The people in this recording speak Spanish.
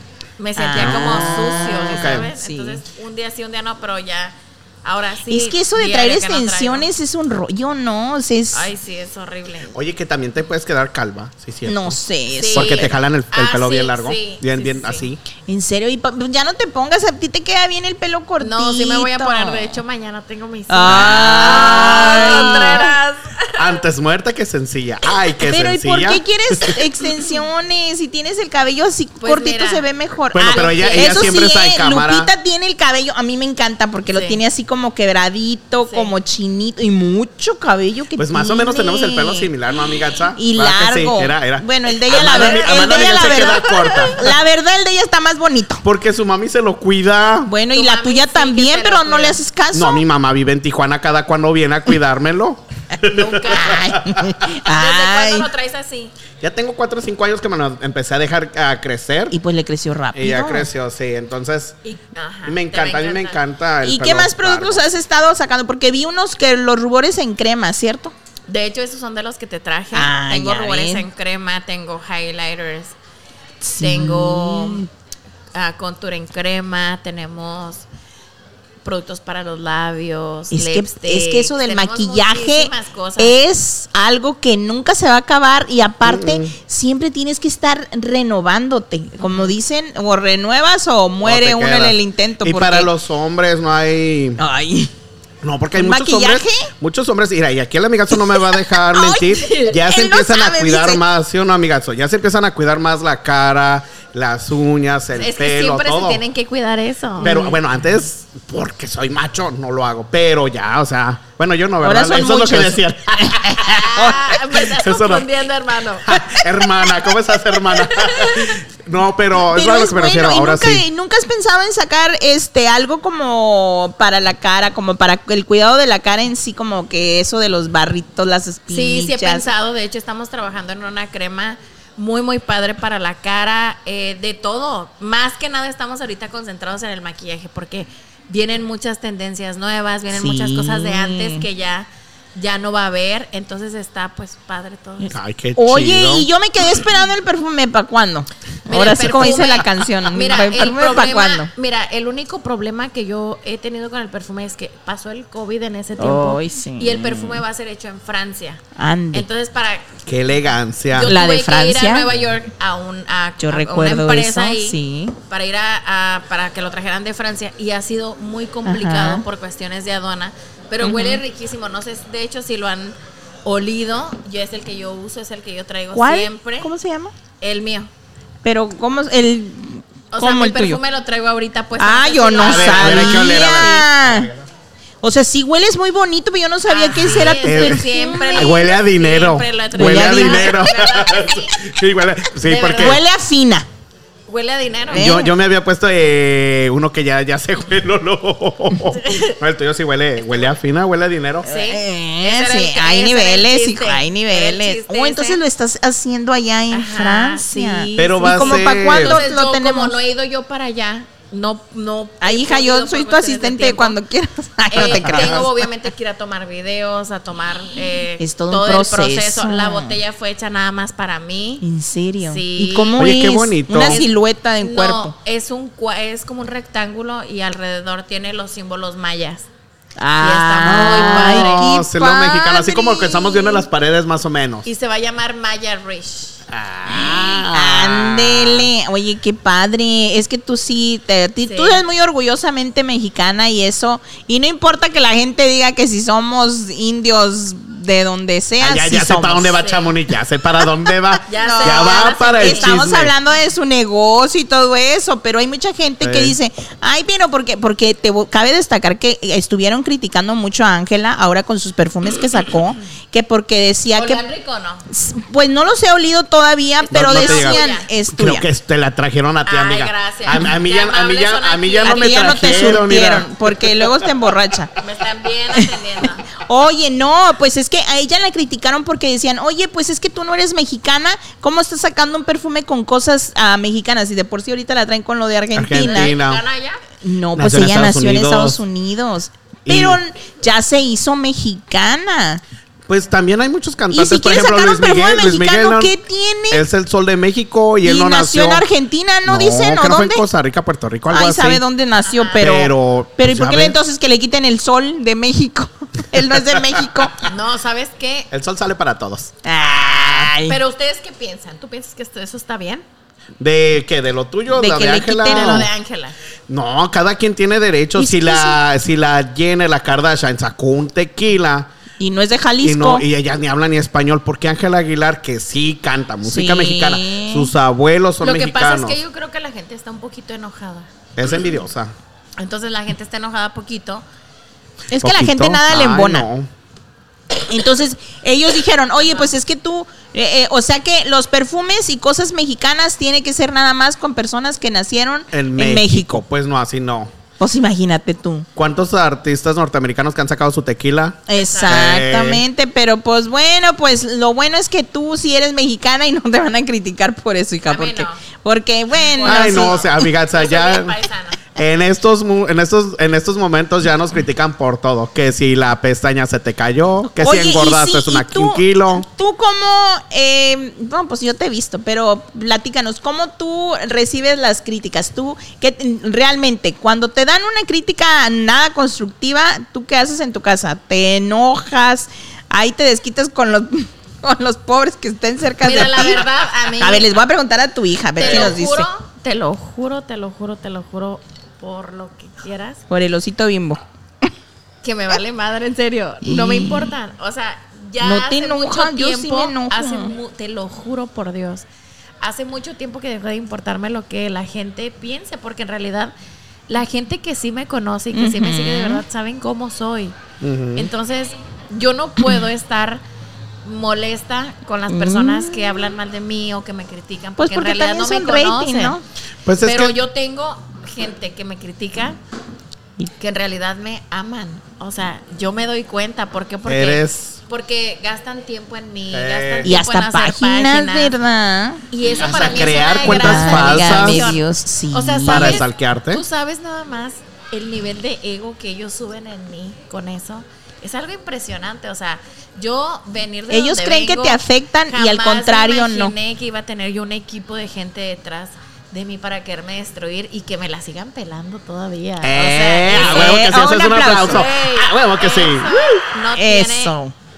Me sentía Ah, como sucio, ok. ¿sabes? Sí. Entonces, un día sí, un día no, pero ya ahora sí. es que eso de diario traer que no traigo. extensiones es un rollo, ¿no? O sea, es- Ay, sí, es horrible. Oye, que también te puedes quedar calva, sí, cierto. no sé. es- Sí. Porque te jalan el, el Ah, pelo sí, bien largo, sí, bien, sí, bien sí. así. En serio, y pa- ya no te pongas, a ti te queda bien el pelo cortito. No, sí me voy a poner. De hecho, mañana tengo mis. Ah, Ay. Contreras. Antes muerta que sencilla. Ay, qué Pero ¿y por sencilla. qué quieres extensiones? Si tienes el cabello así Pues cortito mira. se ve mejor. Ah, Bueno, pero ella- ella eso siempre sí, está en eh, cámara. Lupita tiene el cabello, a mí me encanta porque lo Sí. tiene así como quebradito, Sí. como chinito y mucho cabello que Pues más o menos tiene. tenemos el pelo similar, ¿no, amiga? Atza? Y ¿Verdad que sí? largo. Era, era. Bueno, el de ella la Amanda verdad, mi- el Amanda de ella Miguel la se queda verdad. corta. La verdad el de ella está más bonito. Porque su mami se lo cuida. Bueno, y Tu la mami tuya sí que también, te lo pero no cuida. le haces caso. No, mi mamá vive en Tijuana cada cuando viene a cuidármelo. Nunca. Ay. ¿Desde Ay. cuándo lo traes así? ya tengo 4 o 5 años que me lo empecé a dejar a crecer. Y pues le creció Y, rápido. ya creció, sí. Entonces, Y- me ajá, te va encanta, a mí me encantar. encanta. el ¿Y qué pelo más productos largo. has estado sacando? Porque vi unos que los rubores en crema, ¿cierto? De hecho, esos son de los que te traje. Ah, tengo ya rubores ven. en crema, tengo highlighters, tengo ah, contour en crema, tenemos productos para los labios, Es que, lipsticks, es que eso del Pues eh, tenemos maquillaje muchísimas cosas. es algo que nunca se va a acabar y aparte siempre tienes que estar renovándote. Como dicen, o renuevas o muere te uno en quedas. el intento. Y porque- para los hombres no hay. Ay. No, porque hay ¿Un muchos hombres. maquillaje? Muchos hombres. Mira, y aquí el amigazo no me va a dejar Ay, mentir. sí, ya se él no empiezan sabe, a cuidar dice. más, ¿sí o no, amigazo? Ya se empiezan a cuidar más la cara, las uñas, el Es que pelo, siempre todo. se tienen que Mm. cuidar eso. Pero bueno, antes, porque soy macho, no lo hago. Pero ya, o sea, bueno, yo no, Ahora ¿verdad? son Eso es lo que muchos. decían. Ah, me estás Eso no. confundiendo, hermano. hermana, ¿cómo estás, hermana? no, pero, es Pero a lo es que me refiero. bueno, y Ahora nunca, sí. y nunca has pensado en sacar este algo como para la cara, como para el cuidado de la cara en sí, como que eso de los barritos, las Sí, espinillas. sí he pensado. De hecho, estamos trabajando en una crema muy, muy padre para la cara, eh, de todo. Más que nada estamos ahorita concentrados en el maquillaje porque vienen muchas tendencias nuevas, vienen Sí. muchas cosas de antes que ya, ya no va a haber. Entonces está pues padre todo Mm. eso. Ay, qué Oye, chido. y yo me quedé esperando el perfume, ¿para cuándo? Mira, Ahora el sí, como dice perfume- la canción, Mira, ¿el perfume para cuándo? Mira, el único problema que yo he tenido con el perfume es que pasó el COVID en ese tiempo. Ay, sí. Y el perfume va a ser hecho en Francia. Ande. Entonces, para Qué elegancia. yo La de tuve Que ir Francia. a Nueva York a, un, a, Yo a una recuerdo empresa eso, ahí sí. Para ir a, a- para que lo trajeran de Francia y ha sido muy complicado Ajá. por cuestiones de aduana, pero huele riquísimo. No sé, de hecho, si lo han olido, yo es el que yo uso, es el que yo traigo ¿Cuál? siempre. ¿Cómo se llama? El mío. Pero, ¿cómo? es El, O sea, ¿cómo mi el tuyo? perfume lo traigo ahorita pues. Ah, yo no A ver, a ver, hay que oler, a sabía. O sea, sí hueles muy bonito, pero yo no sabía que ese era tu Así es, perfume. siempre Ay, Huele a dinero. Siempre lo he traído. Huele a Huele a dinero. Sí, huele- sí, De porque verdad. Huele a fina. Huele a dinero. ¿Eh? yo, yo me había puesto eh, uno que ya, ya se huele. No, No, el tuyo sí huele, huele a fina, huele a dinero. Sí. Eh, Ese era el sí, hay que- ese era el niveles, chiste, hijo, hay era el niveles. chiste Oh, entonces ese. lo estás haciendo allá en Ajá, Francia. sí, Pero sí. va ¿Y a como ser- para cuándo Entonces, lo Pues yo, tenemos? Como no he ido yo para allá, no, no. Ay, he hija, podido yo por soy tu cuestiones de asistente tiempo. cuando quieras. Ay, no Eh, te creas. Tengo obviamente que ir a tomar videos, a tomar eh, Es todo un el proceso. proceso. La botella fue hecha nada más para mí. ¿En serio? Sí. ¿Y cómo Oye, qué es? bonito. Una silueta en cuerpo. es un cua- es como un rectángulo y alrededor tiene los símbolos mayas. Ah, muy padre. qué No, se lo mexicano, así como que padre. estamos viendo en las paredes más o menos. Y se va a llamar Maya Rich. Ah. Ándele, oye, qué padre. Es que tú sí, te- ti- Sí. tú eres muy orgullosamente mexicana y eso. Y no importa que la gente diga que si somos indios de donde sea, Ah, ya, sí ya sé somos. para dónde va Sí. Chamonix, ya sé para dónde va. Ya ya sé, ya va sé para que el chisme. Estamos hablando de su negocio y todo eso, pero hay mucha gente que Sí. dice, ay, pero porque, porque te vo- cabe destacar que estuvieron criticando mucho a Ángela ahora con sus perfumes que sacó, que porque decía que, ¿Olán rico o no? pues no los he olido todavía, pero no te llega. decían, es tuya. Creo que te la trajeron a ti, Ay, amiga. gracias. A, a mí Qué ya, a mí ya- amables son a mí aquí. ya A no ti me ya no te trajeron. mira. surtieron, porque luego te emborracha. Me están bien atendiendo. Oye, no, pues es que a ella la criticaron porque decían, oye, pues es que tú no eres mexicana, ¿cómo estás sacando un perfume con cosas ah, mexicanas? Y de por sí ahorita la traen con lo de Argentina. Argentina. No. ¿Están allá? No, pues Nació en ella Estados nació en Unidos. Estados Unidos. Y- Pero ya se hizo mexicana. Pues también hay muchos cantantes, Y si por quieres ejemplo, sacar Luis un perfume Miguel. Luis mexicano, Miguel no- ¿qué tiene? Es el sol de México y, él Y no nació nació. en Argentina, ¿no dicen? ¿O creo que fue dónde? en Costa Rica, Puerto Rico, algo Ay, así. Ah, sabe dónde nació, pero. Pero, Pero, ¿y pues, por ya qué ves. entonces que le quiten el sol de México? Él no es de México. No, ¿sabes qué? El sol sale para todos. Ay. Pero ustedes qué piensan? ¿Tú piensas que esto, eso está bien? ¿De qué? ¿De lo De tuyo? ¿De, la que de le Ángela? quiten Lo de Ángela. No, cada quien tiene derecho. Es Si que la, si la Jenner, la Kardashian sacó un tequila y no es de y Jalisco. no, y ella ni habla ni español, porque Ángela Aguilar, que sí canta música Sí. mexicana, sus abuelos son Lo que pasa mexicanos. es que yo creo que la gente está un poquito enojada. Es envidiosa. Entonces la gente está enojada poquito. es que la Poquito. gente nada le Ay, embona. no. Entonces, ellos dijeron, oye, pues es que tú, eh, eh, o sea que los perfumes y cosas mexicanas tiene que ser nada más con personas que nacieron En, México, Pues no, así no. Pues imagínate tú. ¿Cuántos artistas norteamericanos que han sacado su tequila? Exactamente, pero pues bueno, pues lo bueno es que tú sí eres mexicana y no te van a criticar por eso, hija, A mí porque, no. porque bueno, Ay, sí. no, o sea, amiga, o sea, Yo soy ya. bien paisana. En estos, mu- en, estos, en estos momentos ya nos critican por todo. Que si la pestaña se te cayó, que Oye, si y engordaste sí, una- y tú- un kilo. Tú como, eh, no, pues yo te he visto, pero platícanos, ¿cómo tú recibes las críticas? Tú, que realmente, cuando te dan una crítica nada constructiva, ¿tú qué haces en tu casa? ¿Te enojas? ¿Ahí te desquitas con los, con los pobres que estén cerca Mira, de la ti? verdad, a mí. A ver, les voy a preguntar a tu hija, a ver te qué lo nos dice. juro, Te lo juro, te lo juro, te lo juro, por lo que quieras, Por el osito bimbo. que me vale madre, en serio. No me importan. O sea, ya No te hace mucho enojas, yo sí tiempo, me enojo. hace mu- te lo juro por Dios. Hace mucho tiempo que dejó de importarme lo que la gente piense, porque en realidad la gente que sí me conoce y que sí me sigue de Ujú. verdad saben cómo soy. Ujú. Entonces, yo no puedo estar molesta con las personas que hablan mal de mí o que me critican Mm. Pues porque, porque en también realidad no me son rating, conocen. ¿no? Pues es Pero que- yo tengo gente que me critica que en realidad me aman. O sea, yo me doy cuenta. ¿Por qué? Porque, Eres- porque gastan tiempo en mí. Eh. gastan Y tiempo en hasta hacer páginas, páginas. ¿verdad? Y eso Hasta para mí crear es una cuentas gran falsas. satisfacción. Válgame Dios, sí. O sea, ¿sabes? Para stalkearte. Tú sabes nada más el nivel de ego que ellos suben en mí con eso. Es algo impresionante, o sea, yo venir de Ellos donde creen que vengo, te afectan y al jamás contrario, me no. imaginé que iba a tener yo un equipo de gente detrás de mí para quererme destruir y que me la sigan pelando todavía. O sea, Eh, a eso- huevo que sí, eh, eso es un un aplauso. aplauso. A huevo que sí. eso No tiene, Eso.